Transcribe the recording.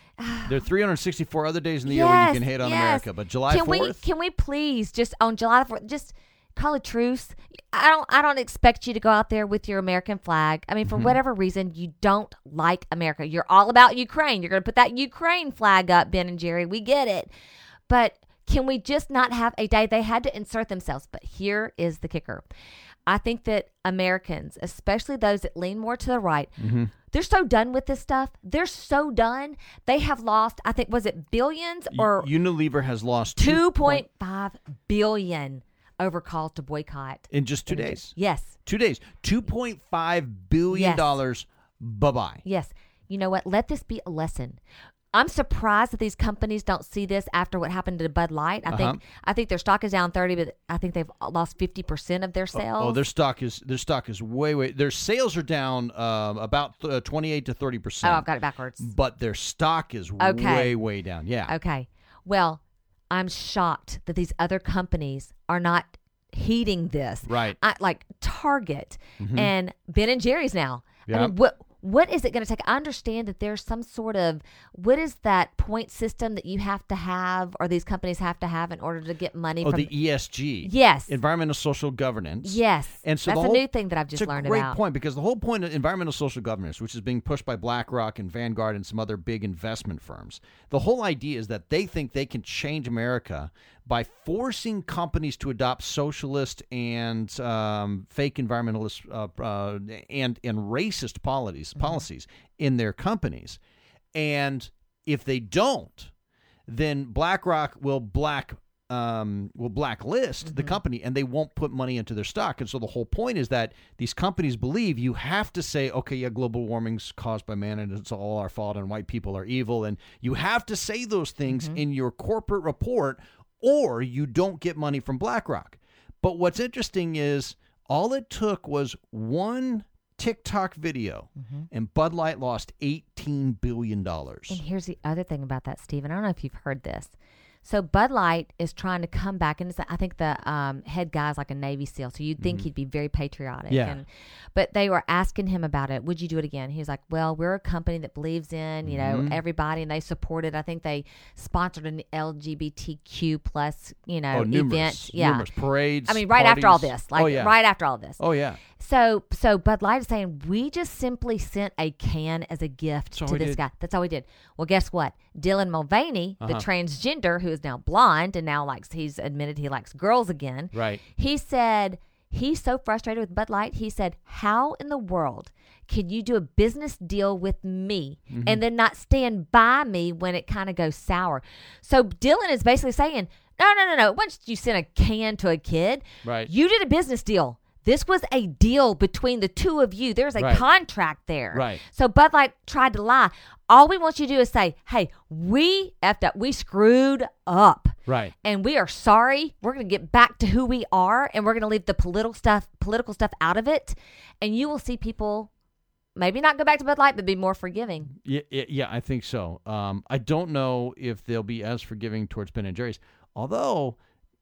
There are 364 other days in the year when you can hate on yes. America, but July can 4th? we can we please just on July 4th just call a truce? I don't I don't expect you to go out there with your American flag. I mean, for Mm-hmm. whatever reason, you don't like America. You're all about Ukraine. You're going to put that Ukraine flag up, Ben and Jerry. We get it. But can we just not have a day? They had to insert themselves. But here is the kicker. I think that Americans, especially those that lean more to the right, Mm-hmm. they're so done with this stuff. They're so done. They have lost, I think, was it billions or Unilever has lost two point- five billion over calls to boycott. in just two days. Yes, Two days. 2.5 billion. Yes. dollars. Bye-bye. yes. You know what? Let this be a lesson. I'm surprised that these companies don't see this after what happened to Bud Light. I Uh-huh. think I think their stock is down 30, but I think they've lost 50 percent of their sales. Oh, their stock is their stock is way way. Their sales are down um, about uh, 28 to 30 percent. oh, I've got it backwards. But their stock is Okay. way way down. Yeah. Okay. Well, I'm shocked that these other companies are not heeding this. Right. I, like Target and Ben and Jerry's now. I mean, what what is it going to take? I understand that there's some sort of what is that point system that you have to have or these companies have to have in order to get money Oh, from the ESG. Yes. Environmental social governance. Yes. And so That's the a new thing that I've just it's a learned great about. point because the whole point of environmental social governance, which is being pushed by BlackRock and Vanguard and some other big investment firms, the whole idea is that they think they can change America by forcing companies to adopt socialist and um, fake environmentalist uh, uh, and and racist policies Mm-hmm. policies in their companies, and if they don't, then BlackRock will black um, will blacklist the company and they won't put money into their stock. And so the whole point is that these companies believe you have to say, okay, yeah, global warming's caused by man and it's all our fault and white people are evil. And you have to say those things in your corporate report or you don't get money from BlackRock. But what's interesting is all it took was one TikTok video mm-hmm. and Bud Light lost $18 billion. And here's the other thing about that, Stephen. I don't know if you've heard this. So Bud Light is trying to come back, and it's, I think the um, head guy's like a Navy SEAL, so you'd think he'd be very patriotic. Mm-hmm. Yeah. And, but they were asking him about it. Would you do it again? He was like, "Well, we're a company that believes in you know Mm-hmm. everybody, and they supported. I think they sponsored an LGBTQ plus you know oh, numerous, event. Yeah, numerous parades. I mean, right after all this, like oh yeah, right after all this. Oh yeah. So so Bud Light is saying we just simply sent a can as a gift That's to this did. guy. That's all we did. Well, guess what? Dylan Mulvaney, the Uh-huh. transgender who is now blonde and now likes he's admitted he likes girls again. Right. He said he's so frustrated with Bud Light. He said, "How in the world can you do a business deal with me Mm-hmm. and then not stand by me when it kind of goes sour?" So Dylan is basically saying, "No, no, no, no. Once you send a can to a kid, Right. you did a business deal." This was a deal between the two of you. There's a Right. contract there. Right. So Bud Light tried to lie. All we want you to do is say, hey, we effed up. We screwed up Right. and we are sorry. We're going to get back to who we are, and we're going to leave the political stuff, political stuff out of it, and you will see people maybe not go back to Bud Light, but be more forgiving. Yeah, yeah, yeah, I think so. Um, I don't know if they'll be as forgiving towards Ben and Jerry's. Although,